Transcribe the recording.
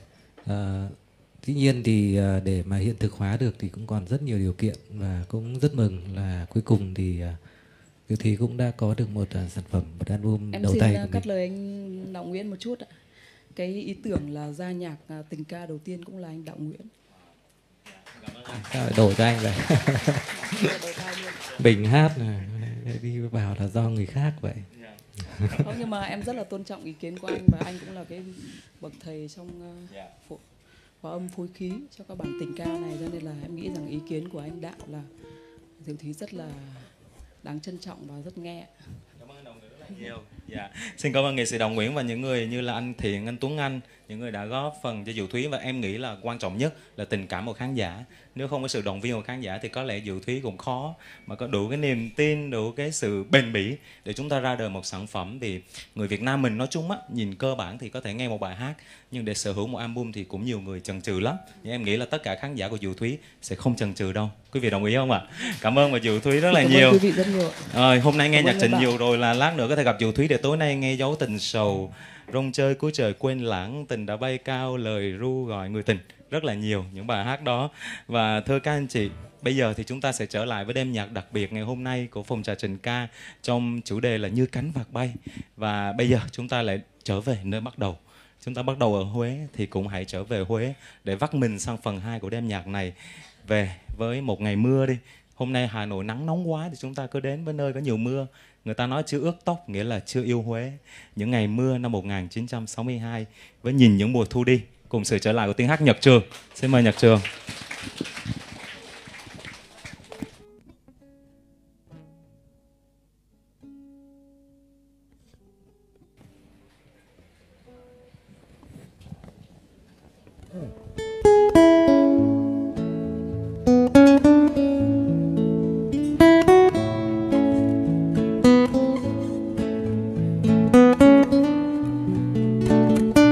Ờ, tuy nhiên thì để mà hiện thực hóa được thì cũng còn rất nhiều điều kiện và cũng rất mừng là cuối cùng thì Tiểu Thí cũng đã có được một ờ, sản phẩm một album em đầu xin tay à, của mình. cắt lời anh đạo nguyễn một chút ạ. Cái ý tưởng là ra nhạc à, tình ca đầu tiên cũng là anh đạo nguyễn. Sao lại đổ cho anh vậy? Mình hát này đi bảo là do người khác vậy. Không nhưng mà em rất là tôn trọng ý kiến của anh và anh cũng là cái bậc thầy trong uh, hòa âm phối khí cho các bản tình ca này. Cho nên là em nghĩ rằng ý kiến của anh đạo là diệu thí rất là đáng trân trọng và rất nghe Cảm ơn đồng rất là nhiều. Dạ. Xin cảm ơn nghệ sĩ Đồng Nguyễn và những người như là anh Thiện, anh Tuấn Anh, những người đã góp phần cho Diệu Thúy và em nghĩ là quan trọng nhất là tình cảm của khán giả. Nếu không có sự động viên của khán giả thì có lẽ Diệu Thúy cũng khó mà có đủ cái niềm tin, đủ cái sự bền bỉ để chúng ta ra đời một sản phẩm thì người Việt Nam mình nói chung á, nhìn cơ bản thì có thể nghe một bài hát nhưng để sở hữu một album thì cũng nhiều người chần chừ lắm. Nhưng em nghĩ là tất cả khán giả của Diệu Thúy sẽ không chần chừ đâu. Quý vị đồng ý không ạ? Cảm ơn và Diệu Thúy rất là Cảm nhiều. ơn quý vị rất nhiều. Rồi, hôm nay nghe Cảm nhạc bạn. nhiều rồi là lát nữa có thể gặp Diệu Thúy để tối nay nghe dấu tình sầu, rong chơi cuối trời quên lãng, tình đã bay cao, lời ru gọi người tình. Rất là nhiều những bài hát đó. Và thưa các anh chị, bây giờ thì chúng ta sẽ trở lại với đêm nhạc đặc biệt ngày hôm nay của phòng trà Trình ca trong chủ đề là như cánh vạc bay. Và bây giờ chúng ta lại trở về nơi bắt đầu. Chúng ta bắt đầu ở Huế thì cũng hãy trở về Huế để vắt mình sang phần 2 của đêm nhạc này. Về với một ngày mưa đi. Hôm nay Hà Nội nắng nóng quá thì chúng ta cứ đến với nơi có nhiều mưa người ta nói chưa ước tóc nghĩa là chưa yêu Huế. Những ngày mưa năm 1962 với nhìn những mùa thu đi. Cùng sự trở lại của tiếng hát nhạc Trường. Xin mời nhạc Trường.